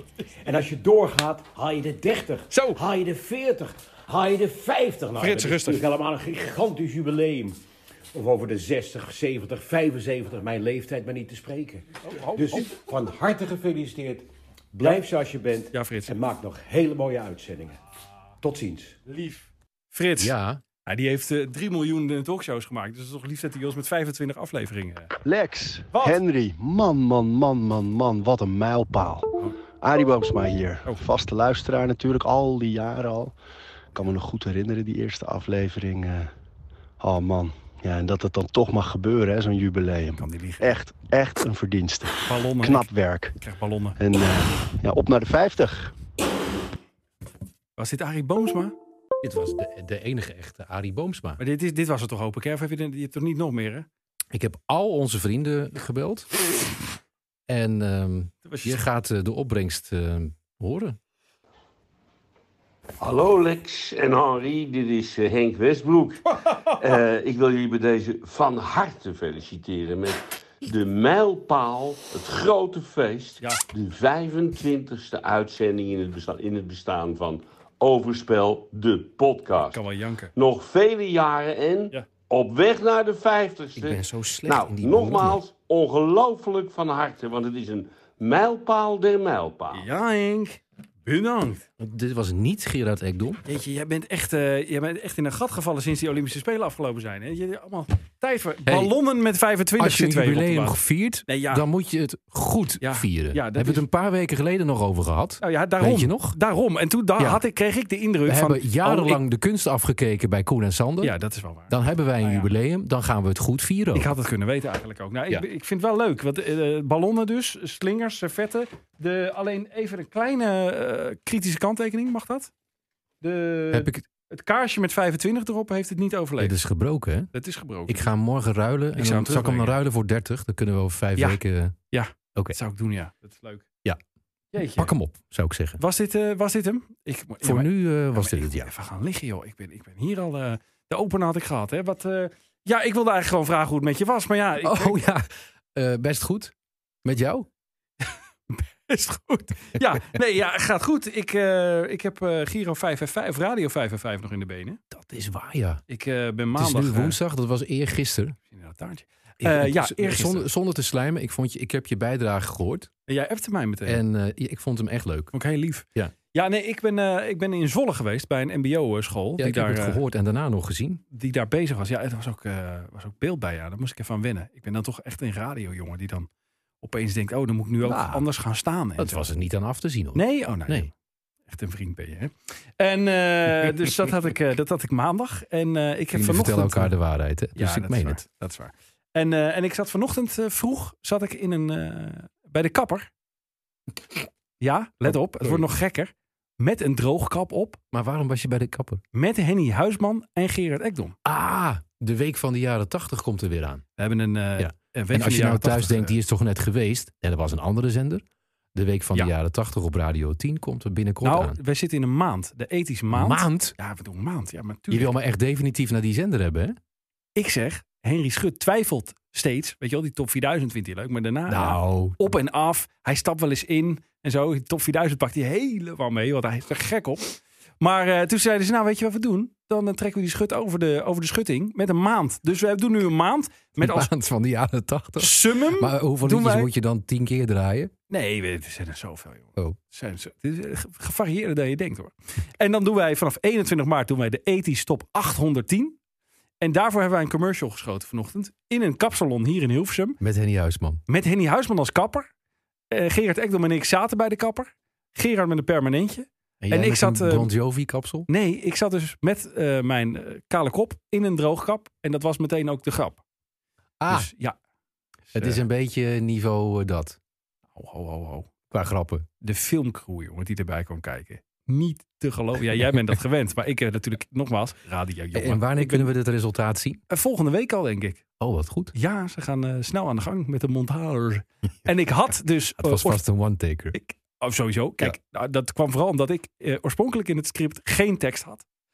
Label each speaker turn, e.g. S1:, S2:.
S1: En als je doorgaat, haal je de 30.
S2: Zo.
S1: Haal je de 40. Haal je de 50. Nou,
S2: Frits,
S1: dat is
S2: rustig.
S1: natuurlijk helemaal een gigantisch jubileum. Of over de 60, 70, 75, mijn leeftijd maar niet te spreken.
S2: oh,
S1: dus
S2: oh.
S1: van harte gefeliciteerd. Blijf zoals je bent.
S2: Ja, Frits.
S1: En maak nog hele mooie uitzendingen. Tot ziens.
S2: Lief. Frits.
S3: Ja,
S2: Ja, die heeft eh 3 miljoen eh, talkshows gemaakt. Dus het is toch lief dat hij ons met 25 afleveringen... eh,
S4: Lex,
S2: Wat?
S4: Henry, man, man, man, man, man, wat een mijlpaal. Arie Boomsma hier,
S2: Oh.
S4: vaste luisteraar natuurlijk, al die jaren al. Ik kan me nog goed herinneren, die eerste aflevering. eh. Oh man, ja, en dat het dan toch mag gebeuren, hè, zo'n jubileum.
S2: kan die liegen.
S4: Echt, echt een verdienste.
S2: Ballonnen.
S4: Knap werk.
S2: Ik krijg ballonnen.
S4: En eh, ja, op naar de 50.
S2: Was dit Arie Boomsma?
S3: dit was de, de enige echte Arie Boomsma.
S2: Maar dit, is, dit was het toch hoop ik, hè? Of heb je, dit- je hebt toch niet nog meer, hè?
S3: Ik heb al onze vrienden gebeld. En ehm,
S2: Dat was je-
S3: je gaat eh, de opbrengst eh, horen.
S5: Hallo Lex en Henri, dit is eh, Henk Westbroek. Eh, ik wil jullie bij deze van harte feliciteren met de mijlpaal, het grote feest,
S2: Ja.
S5: de 25e uitzending in het, besta- in het bestaan van Overspel, de
S2: Ik
S5: podcast.
S2: kan wel janken.
S5: Nog vele jaren en
S2: Ja.
S5: op weg naar de 50ste.
S3: Ik ben zo slecht in
S5: nou,
S3: die
S5: nogmaals, ongelooflijk van harte, want het is een mijlpaal der mijlpaal.
S2: Ja, Henk. Bedankt.
S3: bewoordingen. Dit was niet Gerard Ekdom.
S2: Jeetje, jij bent, echt, eh, jij bent echt in een gat gevallen sinds die Olympische Spelen afgelopen zijn. Hè? Je, allemaal tijd voor ballonnen met 25
S3: Als je een
S2: zitten we even op te
S3: jubileum
S2: wachten.
S3: viert,
S2: Nee, ja.
S3: dan moet je het goed
S2: Ja, ja,
S3: vieren.
S2: dat
S3: hebben
S2: is-
S3: we het een paar weken geleden nog over gehad.
S2: Nou ja, daarom.
S3: Weet je nog?
S2: Daarom. En toen daar
S3: Ja.
S2: had ik, kreeg ik de indruk
S3: We
S2: van...
S3: hebben jarenlang
S2: oh,
S3: de kunst afgekeken bij Koen en
S2: ik-
S3: Sander.
S2: ja, dat is wel waar.
S3: Dan hebben wij een
S2: Ah, ja.
S3: jubileum, dan gaan we het goed vieren. ook.
S2: Ik had het kunnen weten eigenlijk ook. Nou, ik,
S3: Oh. Ja.
S2: ik vind het wel leuk. Want eh, ballonnen dus, slingers, servetten. De, alleen even een kleine eh, kritische kanttekening, mag dat? De,
S3: Heb ik het?
S2: Het kaarsje met 25 erop heeft het niet overleefd.
S3: Dit is gebroken, hè?
S2: Dat is gebroken.
S3: Ik ga hem morgen ruilen. En
S2: zou hem
S3: dan zal ik hem dan
S2: terugbrengen.
S3: ruilen voor 30. Dan kunnen we over vijf
S2: Ja.
S3: weken...
S2: Dat zou ik doen, ja. Dat is leuk.
S3: Ja.
S2: Jeetje.
S3: Pak hem op, zou ik zeggen.
S2: Was dit, eh, was dit hem? Ik,
S3: Voor nu eh, was dit
S2: ik
S3: het,
S2: moet
S3: ja.
S2: Even gaan liggen, joh. Ik ben, ik ben hier al... eh, de opener had ik gehad, hè. Wat, eh, ja, ik wilde eigenlijk gewoon vragen hoe het met je was. Maar ja, ik,
S3: Oh ja, Oh, Eh, best goed. Met jou?
S2: Is het goed? Ja, nee, ja, gaat goed. Ik, eh, ik heb eh, Giro 5 en 5, Radio 5 en 5 nog in de benen.
S3: Dat is waar, ja.
S2: Ik eh, ben
S3: Het is
S2: maandag...
S3: nu
S2: eh,
S3: woensdag, dat was eergisteren.
S2: in dat taartje.
S3: gisteren.
S2: ja, eergisteren.
S3: Zonder, zonder te slijmen, ik, vond je, ik heb je bijdrage gehoord.
S2: En jij appte mij meteen.
S3: En eh, ik vond hem echt leuk.
S2: Ook heel lief.
S3: Ja.
S2: Ja, nee, ik ben, eh, ik ben in Zwolle geweest bij een mbo-school.
S3: Ja,
S2: die,
S3: ik heb
S2: daar,
S3: het
S2: eh,
S3: gehoord en daarna nog gezien.
S2: die daar bezig was. Ja, het was ook, eh, was ook beeld bij. Ja, daar moest ik even aan wennen. Ik ben dan toch echt een radiojongen die dan opeens denkt... oh, dan moet ik nu ook
S3: Nou,
S2: anders gaan staan. en
S3: Dat
S2: zo.
S3: was er niet aan af te zien, hoor.
S2: Nee? Oh, nee.
S3: Nee.
S2: Echt een vriend ben je, hè? En eh, dus dat had, ik, eh, dat had ik maandag. En eh, ik heb
S3: Jullie
S2: vanochtend...
S3: vertellen elkaar de waarheid, hè?
S2: Ja,
S3: Dus ik
S2: dat
S3: meen
S2: is waar.
S3: het.
S2: Dat is waar. En, eh, en ik zat vanochtend eh, vroeg zat ik in een, eh, bij de kapper. Ja, let
S3: Oh,
S2: op. Het wordt nog gekker. Met een droogkap op.
S3: Maar waarom was je bij de kapper?
S2: Met Henny Huisman en Gerard Ekdom.
S3: Ah, de week van de jaren tachtig komt er weer aan.
S2: We hebben een... eh,
S3: Ja.
S2: een week
S3: En
S2: van
S3: als
S2: de
S3: je nou
S2: jaren eh,
S3: thuis
S2: 80,
S3: denkt, die is toch net geweest. En dat was een andere zender. De week van
S2: Ja.
S3: de jaren tachtig op Radio 10 komt er
S2: eh,
S3: binnenkort
S2: Nou,
S3: aan.
S2: wij zitten in een maand. De ethische maand.
S3: Maand?
S2: Ja, we doen een maand. Ja, maar
S3: Je
S2: tuurlijk.
S3: wil maar echt definitief naar die zender hebben, hè?
S2: Ik zeg, Henry Schut twijfelt steeds. Weet je wel, die top 4000 vindt hij leuk. Maar daarna...
S3: Nou,
S2: op en af. Hij stapt wel eens in en zo. In de Top 4000 pakt hij helemaal mee, want hij is er gek op. Maar eh, toen zeiden ze, nou weet je wat we doen? Dan eh, trekken we die schut over de, over de schutting met een maand. Dus we doen nu een maand met als
S3: maand van de jaren tachtig.
S2: summum.
S3: Maar hoeveel
S2: Doen
S3: liedjes
S2: wij-
S3: moet je dan tien keer draaien?
S2: Nee, we- er zijn er zoveel, joh.
S3: Oh.
S2: Er Zijn zo, het is eh, ge- gevarieerder dan je denkt, hoor. En dan doen wij vanaf 21 maart doen wij de ethisch top 810. En daarvoor hebben wij een commercial geschoten vanochtend. In een kapsalon hier in Hilversum.
S3: Met Henny Huisman.
S2: Met Henny Huisman als kapper. Eh, Gerard Ekdom en ik zaten bij de kapper. Gerard met een permanentje.
S3: En, jij
S2: ik
S3: met
S2: zat,
S3: Een
S2: eh,
S3: Bon Jovi-kapsel?
S2: Nee, ik zat dus met eh, mijn eh, kale kop in een droogkap. En dat was meteen ook de grap.
S3: Ah,
S2: Dus ja. Dus,
S3: het is
S2: eh,
S3: een beetje niveau eh, dat.
S2: ho, ho, ho, ho.
S3: Qua grappen.
S2: De filmcrew, jongen, die erbij kwam kijken. Niet te geloven. Ja, jij bent dat gewend. Maar ik eh, natuurlijk, nogmaals, radio, jongen.
S3: en wanneer
S2: Ik ben-
S3: kunnen we dit resultaat zien?
S2: Eh, Volgende week al, denk ik.
S3: Oh, wat goed.
S2: Ja, ze gaan eh, snel aan de gang met de montage. En ik had dus...
S3: Het was
S2: eh,
S3: vast een one-taker.
S2: Ik, oh, sowieso. Kijk, nou, dat kwam vooral omdat ik eh, oorspronkelijk in het script geen tekst had.